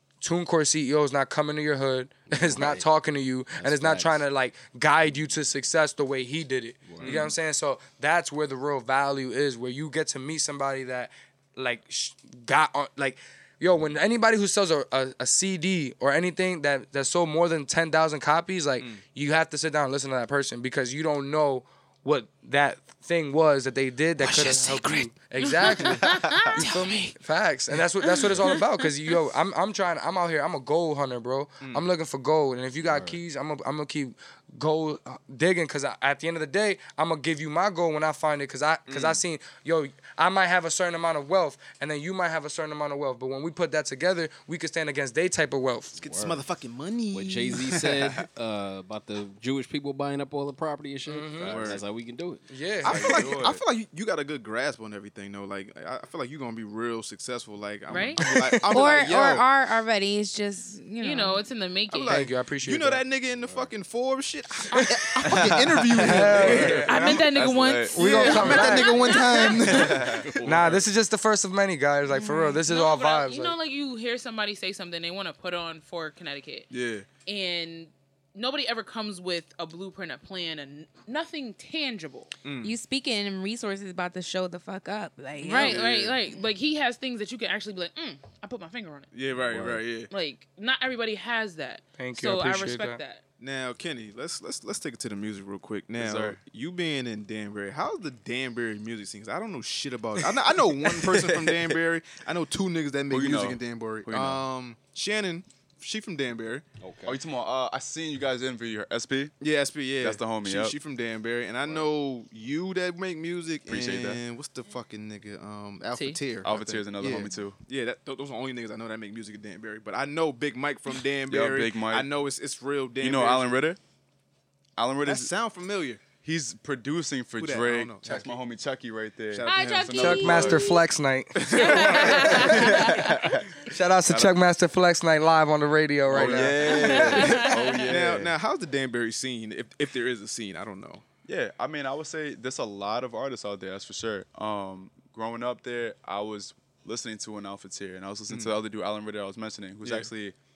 TuneCore CEO is not coming to your hood. It's not talking to you, and it's not trying to like guide you to success the way he did it. You know what I'm saying? So that's where the real value is, where you get to meet somebody that like sh- got on like. Yo, when anybody who sells a, a, a CD or anything that, that sold more than 10,000 copies, like, you have to sit down and listen to that person because you don't know what that thing was that they did that could have helped you. Exactly. You feel me? Facts, and that's what that's what it's all about. Cause yo, I'm I'm trying. I'm out here. I'm a gold hunter, bro. Mm. I'm looking for gold, and if you got keys, I'm i I'm gonna keep gold uh, digging. Cause I, at the end of the day, I'm gonna give you my gold when I find it. Cause I cause I Mm. seen yo, I might have a certain amount of wealth, and then you might have a certain amount of wealth. But when we put that together, we could stand against they type of wealth. Let's get this motherfucking money. What Jay Z said uh, about the Jewish people buying up all the property and shit. That's how we can do it. Yeah, I feel like I feel like you, you got a good grasp on everything though. Like I I feel like you're gonna be real successful. Like I'm, Right? I'm like, I'm or like, or yo, are already. It's just you know, You know, it's in the making. I'm like, you. I appreciate You know that, that. nigga in the fucking Forbes shit. I, I fucking interviewed him. I met that nigga That's once. lit. We gonna Yeah, I come met that back. nigga one time. nah, this is just the first of many guys. Like for real, this is all But I- vibes. you know, like you hear somebody say something they want to put on for Connecticut, yeah. and nobody ever comes with a blueprint, a plan, and nothing tangible. Mm-hmm. you speaking and resources about to show the fuck up, like Right, right, right. Like he has things that you can actually be like, mm, I put my finger on it. yeah, right, right, yeah. Like not everybody has that. Thank you. I so appreciate respect that. that. Now, Kenny, let's let's let's take it to the music real quick. Now, Yes, sir. you being in Danbury, how's the Danbury music scene? 'Cause I don't know shit about. It. I know, I know one person from Danbury. I know two niggas that make you music know? in Danbury. Who you know? Um, Shannon she from Danbury. Okay. Oh, you talking about? Uh, I seen you guys interview her. SP. Yeah, SP. Yeah, That's the homie, She, yep. she from Danbury, and I know you that make music. Appreciate that. and What's the fucking nigga? Um, Alpha T. Tier. Alpha I think. Tier's another Yeah. homie, too. Yeah, that, th- those are the only niggas I know that make music in Danbury. But I know Big Mike from Danbury. Big Mike. I know it's it's real Danbury. You know Alan Ritter? Alan Ritter. That sound familiar. He's producing for Who that? I don't Drake. know. That's my homie Chucky right there. Shout Hi, That's Chucky. another Chuck plug. Master Flex Night. Shout out to Shout Chuck Master Flex Night live on the radio right Oh, now. Yeah. Now, now, how's the Danbury scene? If if there is a scene, I don't know. Yeah, I mean, I would say there's a lot of artists out there. That's for sure. Um, growing up there, I was listening to an Alpha Tier, and I was listening to Mhm. the other dude, Alan Ritter, I was mentioning, who's Yeah. actually